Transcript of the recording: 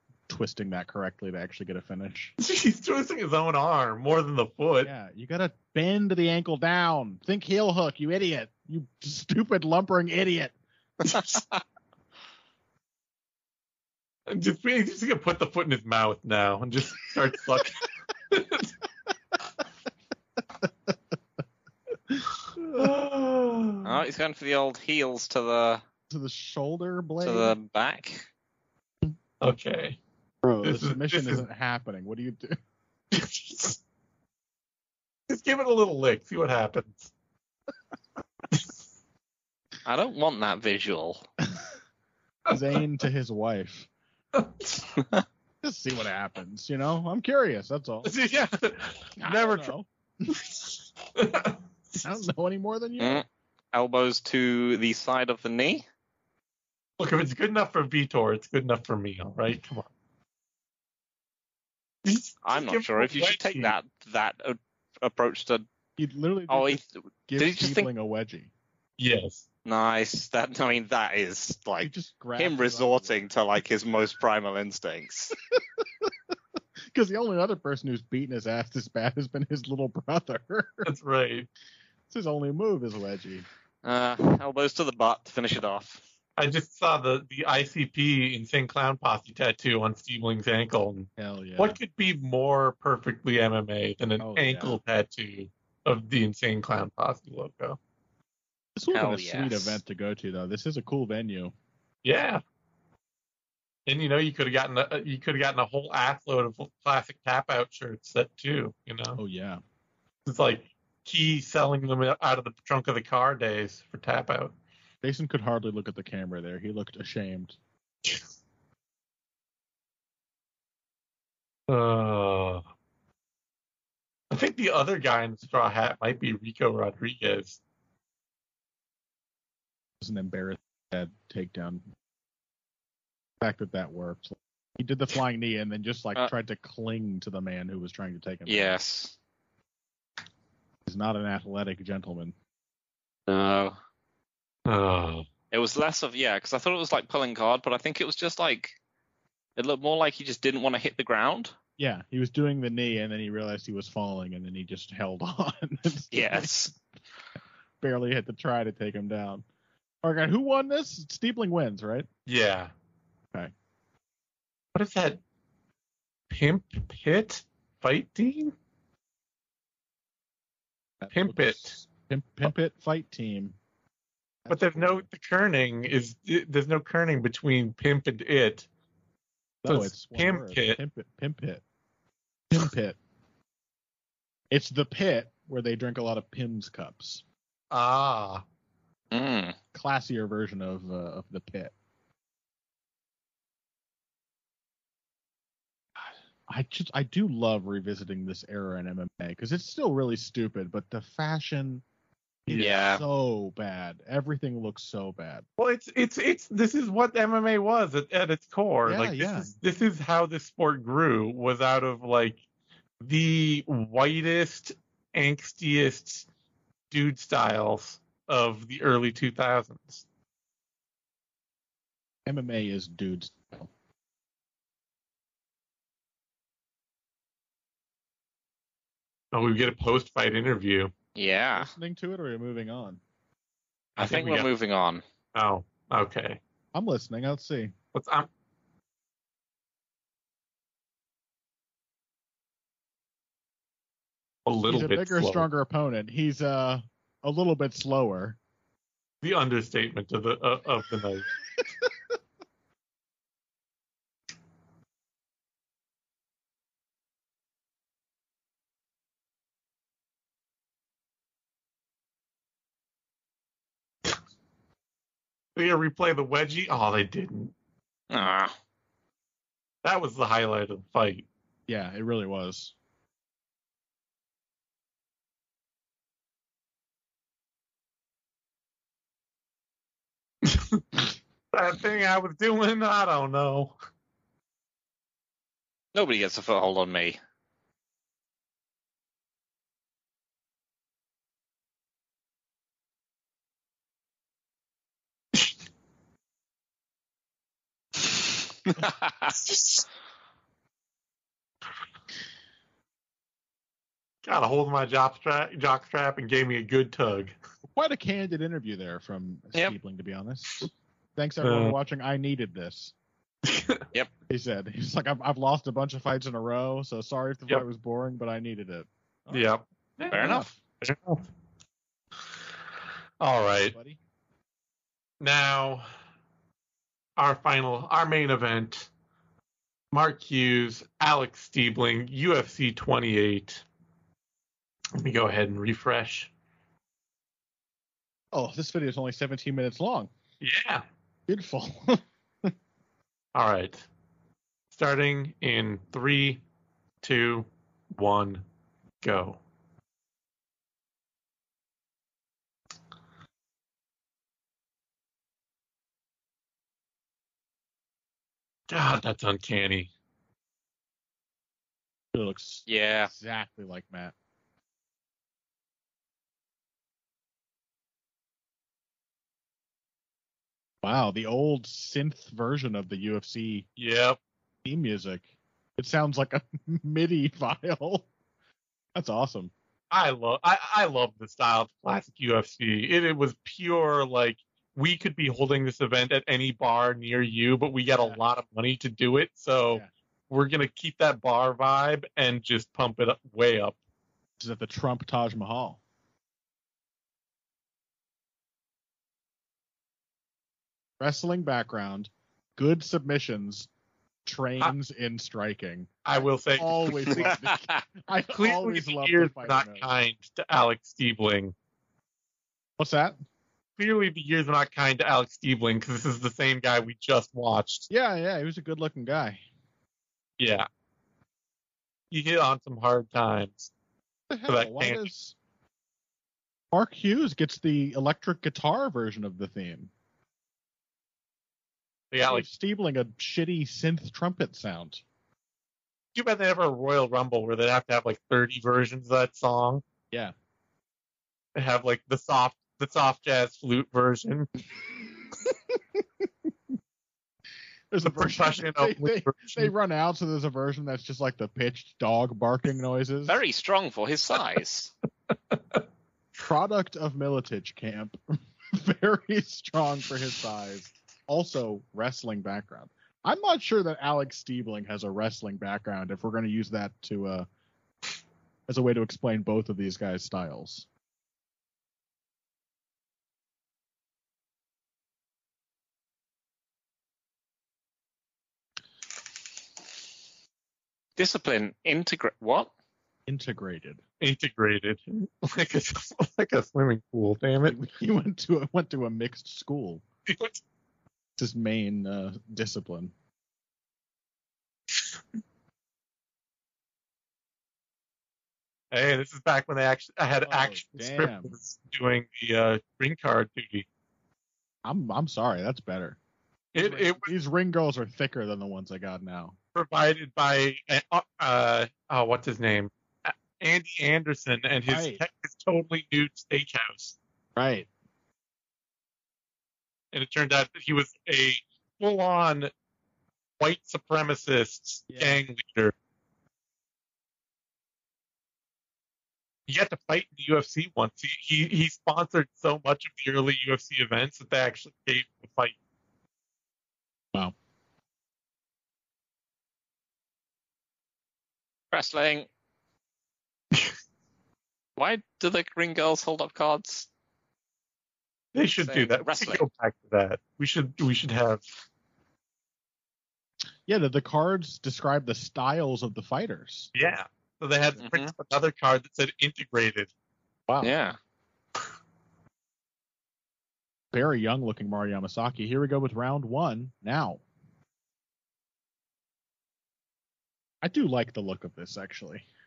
twisting that correctly to actually get a finish. He's twisting his own arm more than the foot. Yeah, you gotta bend the ankle down. Think heel hook, you idiot. You stupid lumbering idiot. I'm just, he's just gonna put the foot in his mouth now and just start sucking. Oh, he's going for the old heels to the To the shoulder blade. to the back. okay. Bro, this this is- submission this is- isn't happening. What do you do? just give it a little lick, see what happens. I don't want that visual. Zane to his wife. Just see what happens, you know? I'm curious, that's all. yeah. I Never don't try. know. I don't know any more than you. Mm. Elbows to the side of the knee. Look, if it's good enough for Vitor, it's good enough for me, all right? Come on. Just- I'm just not give sure him if you should a take wedgie. that that uh, approach to. He literally Oh, he, just gives did he just think- Keebling a wedgie. Yes. nice. That I mean, that is He like just grabs him resorting to like his most primal instincts. Because the only other person who's beaten his ass this bad has been his little brother. it's That's right. his only move is wedgie. Uh, elbows to the butt to finish it off. I just saw the, the ICP Insane Clown Posse tattoo on Steveling's ankle. And Hell yeah. What could be more perfectly MMA than an Oh, yeah. ankle tattoo of the Insane Clown Posse logo? This would have been a Hell sweet yes. event to go to, though. This is a cool venue. Yeah. And you know you could have gotten a you could have gotten a whole ass load of classic tap out shirts that too, you know. Oh yeah, It's like key selling them out of the trunk of the car days for tap out. Jason could hardly look at the camera there. He looked ashamed. Uh, I think the other guy in the straw hat might be Rico Rodriguez. It was an embarrassing bad takedown. The fact that that worked. He did the flying knee and then just like Uh, tried to cling to the man who was trying to take him. Yes. he's not an athletic gentleman. No. Oh. It was less of yeah, because I thought it was like pulling card, but I think it was just like it looked more like he just didn't want to hit the ground. Yeah, he was doing the knee and then he realized he was falling and then he just held on. Yes. barely had to try to take him down. All right, who won this? Steepling wins, right? Yeah. Okay. What is that? Pimp Pit Fight Team? That Pimp looks- Pimp, pimp it fight team. But That's there's no cool. the kerning is there's no kerning between Pimp and it. So No, it's it's one Pimp word. Pit. Pimp it. Pimp pit. Pimp pit. It's the pit where they drink a lot of Pim's cups. Ah. Mm. Classier version of uh, of the pit. I just I do love revisiting this era in MMA because it's still really stupid, but the fashion is Yeah. so bad. Everything looks so bad. Well, it's it's it's this is what MMA was at, at its core. Yeah, like this yeah. is this is how this sport grew was out of like the whitest, angstiest dude styles of the early 2000s. MMA is dudes. Oh, we get a post-fight interview. Yeah. Listening to it, or you're moving on. I, think, we we're got- moving on. Oh, okay. I'm listening. I'll see. What's um, a little He's a bit bigger, slower. stronger opponent. He's uh a little bit slower. The understatement of the uh, of the night. They gonna replay the wedgie? Oh, they didn't. Ah. That was the highlight of the fight. Yeah, it really was. That thing I was doing, I don't know. Nobody gets a foothold on me. Got a hold of my jock strap, jock strap and gave me a good tug. Quite a candid interview there from Yep. Stiebling, to be honest. Thanks everyone Uh. for watching. I needed this. Yep. He said he's like I've I've lost a bunch of fights in a row, so sorry if the Yep. fight was boring, but I needed it. All right, Yep. Fair enough. Fair enough. All right. buddy. Now, our final, our main event Mark Hughes, Alex Stiebling, UFC 28. Let me go ahead and refresh. Oh, this video is only 17 minutes long. Yeah. Beautiful. All right. Starting in three, two, one, go. God, that's uncanny. it looks yeah. exactly like Matt. Wow, the old synth version of the UFC Yep. theme music. It sounds like a MIDI file. That's awesome. I love I, I love the style of classic UFC. It, it was pure like we could be holding this event at any bar near you, but we got a Yeah. lot of money to do it, so Yeah. we're gonna keep that bar vibe and just pump it up way up. This is at the Trump Taj Mahal. Wrestling background, good submissions, trains in striking. I will say Always love the, I clearly always the love years the were not fighting mode. kind to Alex Stiebling. What's that? Clearly the years were not kind to Alex Stiebling because this is the same guy we just watched. Yeah, yeah, he was a good looking guy. Yeah. He hit on some hard times. What the So that hell? Why can't- does Mark Hughes gets the electric guitar version of the theme? The Alex Dave Stiebling a shitty synth trumpet sound. too bad they have a Royal Rumble where they have to have like 30 versions of that song. Yeah. They have like the soft the soft jazz flute version, There's the a percussion version of they, flute they, they version. run out, so there's a version that's just like the pitched dog barking noises. Very strong for his size. product of militage camp, very strong for his size. Also wrestling background. I'm not sure that Alex Stiebling has a wrestling background. If we're going to use that to uh, as a way to explain both of these guys' styles. Discipline integrate what? integrated. integrated like a like a swimming pool. Damn it! He went to a, went to a mixed school. It's his main uh, discipline. Hey, this is back when they actually I had Oh, actual damn. scripts doing the uh, green card duty. I'm I'm sorry, that's better. It it was These ring girls are thicker than the ones I got now. provided by uh, uh oh, what's his name? Uh, Andy Anderson and his Right. tech is totally nude steakhouse. Right. and it turned out that he was a full on white supremacist Yeah. gang leader. He had to fight in the UFC once. He, he he sponsored so much of the early UFC events that they actually gave the fight. Wrestling. Why do the green girls hold up cards? They should do Saying that. We should wrestling. go back to that. We should we should have Yeah, the, the cards describe the styles of the fighters. yeah. So they had to Mm-hmm. print up another card that said integrated. Wow. Yeah. Very young looking Mario Yamasaki. Here we go with round one now. I do like the look of this, actually.